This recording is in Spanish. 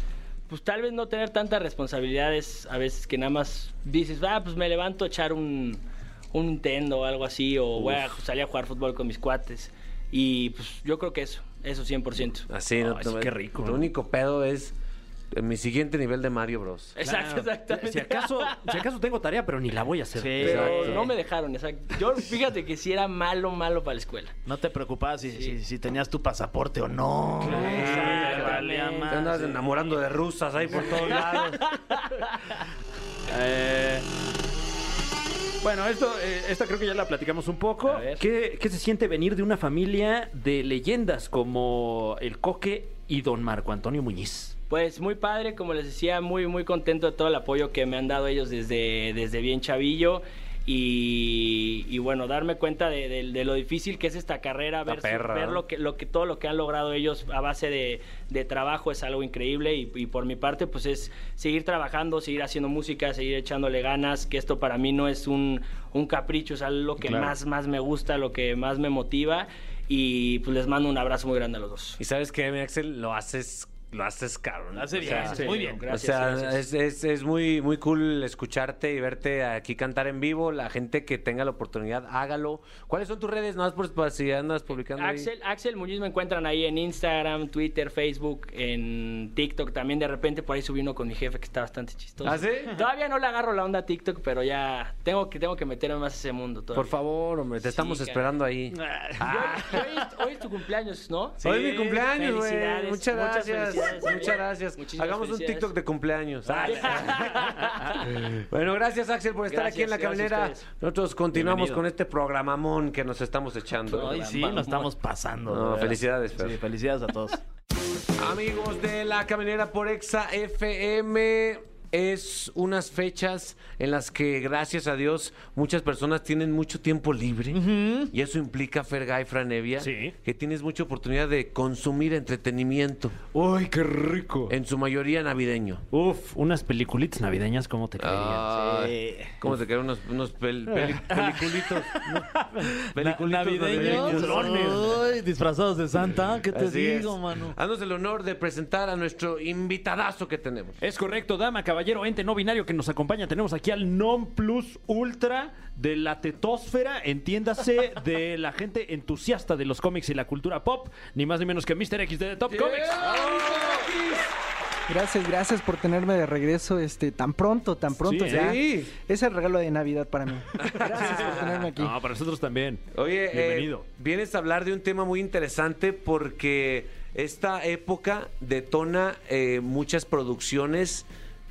Pues tal vez no tener tantas responsabilidades a veces que nada más dices, ah, pues me levanto a echar un, un Nintendo o algo así, o voy a salir a jugar fútbol con mis cuates. Y pues yo creo que eso, eso 100%. Así, no, Ay, te- sí, qué rico, El ¿no? único pedo es eh, mi siguiente nivel de Mario Bros. Exacto, exactamente. Si acaso, si acaso tengo tarea, pero ni la voy a hacer. Sí. Pero Exacto. no me dejaron, exacto. Yo fíjate que si era malo, malo para la escuela. No te preocupabas si, si, si tenías tu pasaporte o no. Exacto, Exactamente. valía Te más. andas enamorando de rusas ahí por todos lados. Eh, Bueno, esto, eh, esta creo que ya la platicamos un poco. A ver. ¿Qué, qué se siente venir de una familia de leyendas como el Coque y don Marco Antonio Muñiz? Pues muy padre, como les decía, muy muy contento de todo el apoyo que me han dado ellos desde, desde bien chavillo. y, y bueno, darme cuenta de, de- de lo difícil que es esta carrera, ver, perra, ver ¿no? lo que, lo que, todo lo que han logrado ellos a base de, de trabajo es algo increíble y, y por mi parte pues es seguir trabajando, seguir haciendo música, seguir echándole ganas, que esto para mí no es un, un capricho, es algo que Claro. más, más me gusta, lo que más me motiva y pues les mando un abrazo muy grande a los dos. Y sabes que, Axel, lo haces, lo haces caro. ¿no? Hace O bien, sea, haces muy bien. O sea, gracias. es, es- es muy, muy cool escucharte y verte aquí cantar en vivo. La gente que tenga la oportunidad, hágalo. ¿Cuáles son tus redes? No, por, por si andas publicando. ahí. Axel, Axel Muñiz me encuentran ahí en Instagram, Twitter, Facebook, en TikTok también. De repente por ahí subí uno con mi jefe que está bastante chistoso. ¿Ah, sí? Todavía no le agarro la onda a TikTok, pero ya tengo que, tengo que meterme más a ese mundo. todavía. Por favor, hombre, te Sí, estamos caray. esperando ahí. Ah, Y Hoy, y hoy es, hoy es tu cumpleaños, ¿no? Hoy es mi cumpleaños, güey. Felicidades, Muchas gracias. felicidades, Muchas, güey. gracias. Muchísimas Hagamos un felicidades. TikTok de cumpleaños. bueno, gracias, Axel, por estar aquí en la Gracias, gracias a caminera. ustedes. Nosotros continuamos Bienvenido. con este programamón que nos estamos echando. Ay, sí, nos estamos pasando. No, de veras. felicidades, Fer. Sí, felicidades a todos. Amigos de la caminera por Exa FM. Es unas fechas en las que, gracias a Dios, muchas personas tienen mucho tiempo libre. Y eso implica, Fergay Franevia, Sí. que tienes mucha oportunidad de consumir entretenimiento, ¡Uy, qué rico! en su mayoría navideño. Uf, unas peliculitas navideñas, ¿cómo te Ah, caerían? Ay, ¿Cómo te quedaron unos, unos pel- peli- peliculitos? Peliculitos Navideños. Ay, disfrazados de Santa, ¿qué te Así digo, es. mano? Haznos el honor de presentar a nuestro invitadazo que tenemos. Es correcto, dama, caballero, ente no binario que nos acompaña. Tenemos aquí al non plus ultra de la tetósfera, entiéndase, de la gente entusiasta de los cómics y la cultura pop, ni más ni menos que Mr. X de The Top Comics. Gracias, gracias por tenerme de regreso este tan pronto, tan pronto Sí, ya. ¿eh? Es el regalo de Navidad para mí. Gracias por tenerme aquí. ah, No, para nosotros también. Oye, eh, bienvenido. vienes a hablar de un tema muy interesante porque esta época detona eh, muchas producciones